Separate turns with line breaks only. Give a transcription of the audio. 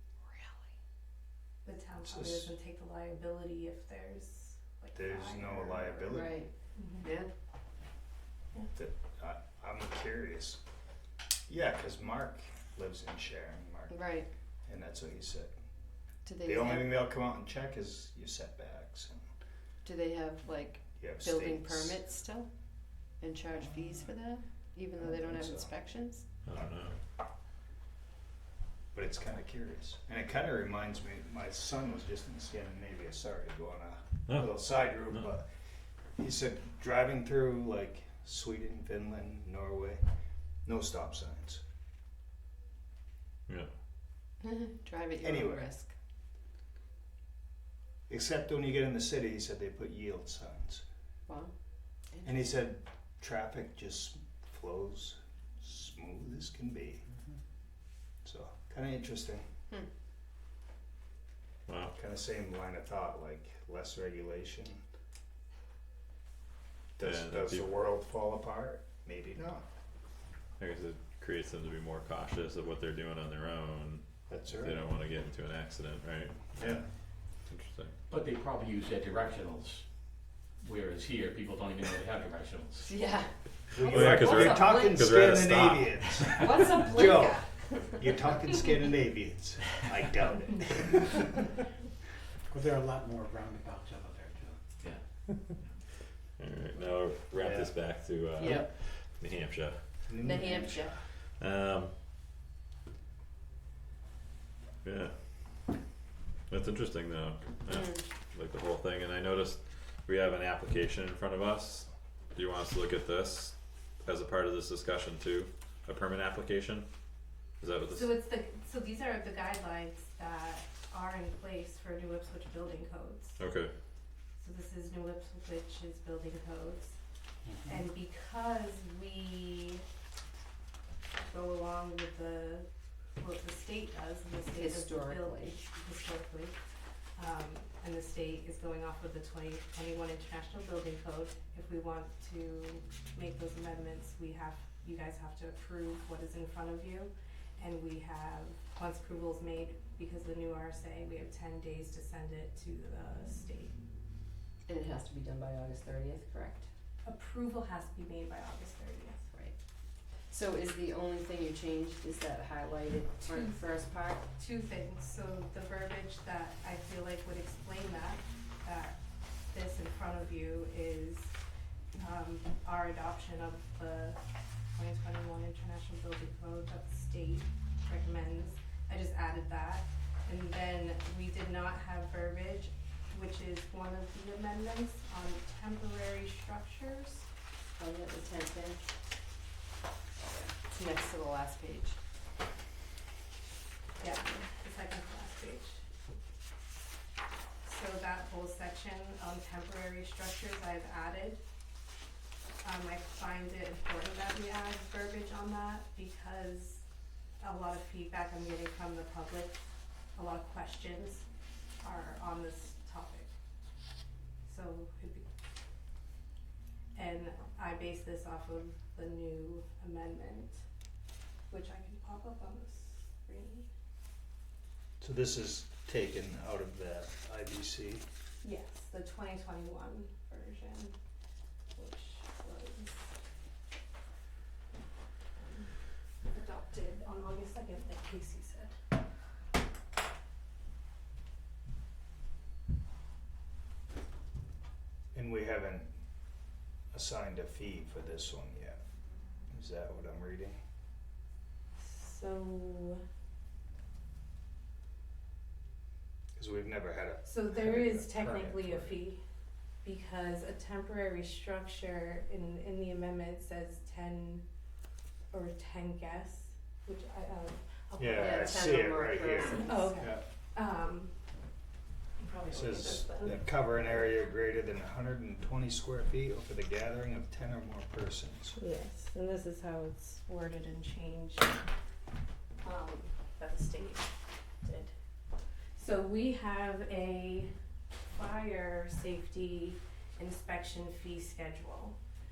Really?
The town
It's
probably
just-
doesn't take the liability if there's like
There's
fire
no
or-
liability.
Right.
Mhm.
Yeah.
I, I'm curious. Yeah, 'cause Mark lives in Sharon, Mark,
Right.
and that's what he said.
Do they
The only
have,
thing they'll come out and check is your setbacks and
do they have like
you have
building
states.
permits still? And charge fees for that, even though they don't have
So.
inspections?
I don't know.
But it's kind of curious, and it kind of reminds me. My son was just in Scandinavia. Sorry to go on a
No,
little side room,
No.
but he said driving through like Sweden, Finland, Norway, no stop signs.
yeah.
Drive at your own
Anyway.
risk.
Except when you get in the city, he said they put yield signs.
Wow.
And he said traffic just flows smooth as can be. So kind of interesting.
Wow.
Kind of same line of thought, like less regulation. Does,
Yeah, that'd
does
be-
the world fall apart? Maybe not.
I guess it creates them to be more cautious of what they're doing on their own.
That's
They
right.
don't want to get into an accident, right?
Yeah.
Interesting.
But they probably use their directionals, whereas here, people don't even know they have directionals.
Yeah.
Well, yeah, 'cause
you're
we're-
talking
'cause we're at a stop.
Scandinavians.
What's a
Joe,
blinker?
you're talking Scandinavians. I doubt it.
Well, there are a lot more roundabouts out there too.
Yeah.
Alright, now wrap this back to uh
Yep.
New Hampshire.
New Hampshire.
Um Yeah. That's interesting though. Yeah,
Mm.
Like the whole thing, and I noticed we have an application in front of us. Do you want us to look at this as a part of this discussion too? A permit application? Is that what this?
So it's the, so these are the guidelines that are in place for New Ipswich building codes.
Okay,
So this is New Ipswich's building codes. And because we go along with the, what the state does, and the state does the
Historically.
building, historically. Um, and the state is going off with the twenty twenty-one International Building Code. If we want to make those amendments, we have, you guys have to approve what is in front of you. And we have, once approval is made, because of the new RSA, we have ten days to send it to the state.
And it has to be done by August thirtieth, correct?
Approval has to be made by August thirtieth.
Right. So is the only thing you changed is that highlighted part,
Two.
first part?
two things, so the verbiage that I feel like would explain that, that this in front of you is, um, our adoption of the twenty twenty-one International Building Code that the state recommends, I just added that. And then we did not have verbiage, which is one of the amendments on temporary structures.
Oh, yeah, the tenth thing. It's next to the last page.
Yeah, the second to last page. So that whole section on temporary structures I've added. Um, I find it important that we add verbiage on that because a lot of feedback I'm getting from the public, a lot of questions are on this topic. So it'd be. And I base this off of the new amendment, which I can pop up on the screen.
So this is taken out of that IBC.
Yes, the twenty twenty-one version, which was um, adopted on August second, like Casey said.
And we haven't assigned a fee for this one yet. Is that what I'm reading?
So,
Because we've never had a,
so there is
Permit,
technically a
right.
fee, because a temporary structure in, in the amendment says ten or ten guests, which I, um, I'll put
Yeah, I
that-
see it right here.
Oh, okay,
yeah,
um, I'm probably
it
looking
says
at this then.
that cover an area greater than hundred and twenty square feet or for the gathering of ten or more persons.
Yes, and this is how it's worded and changed, um, that the state did. So we have a fire safety inspection fee schedule.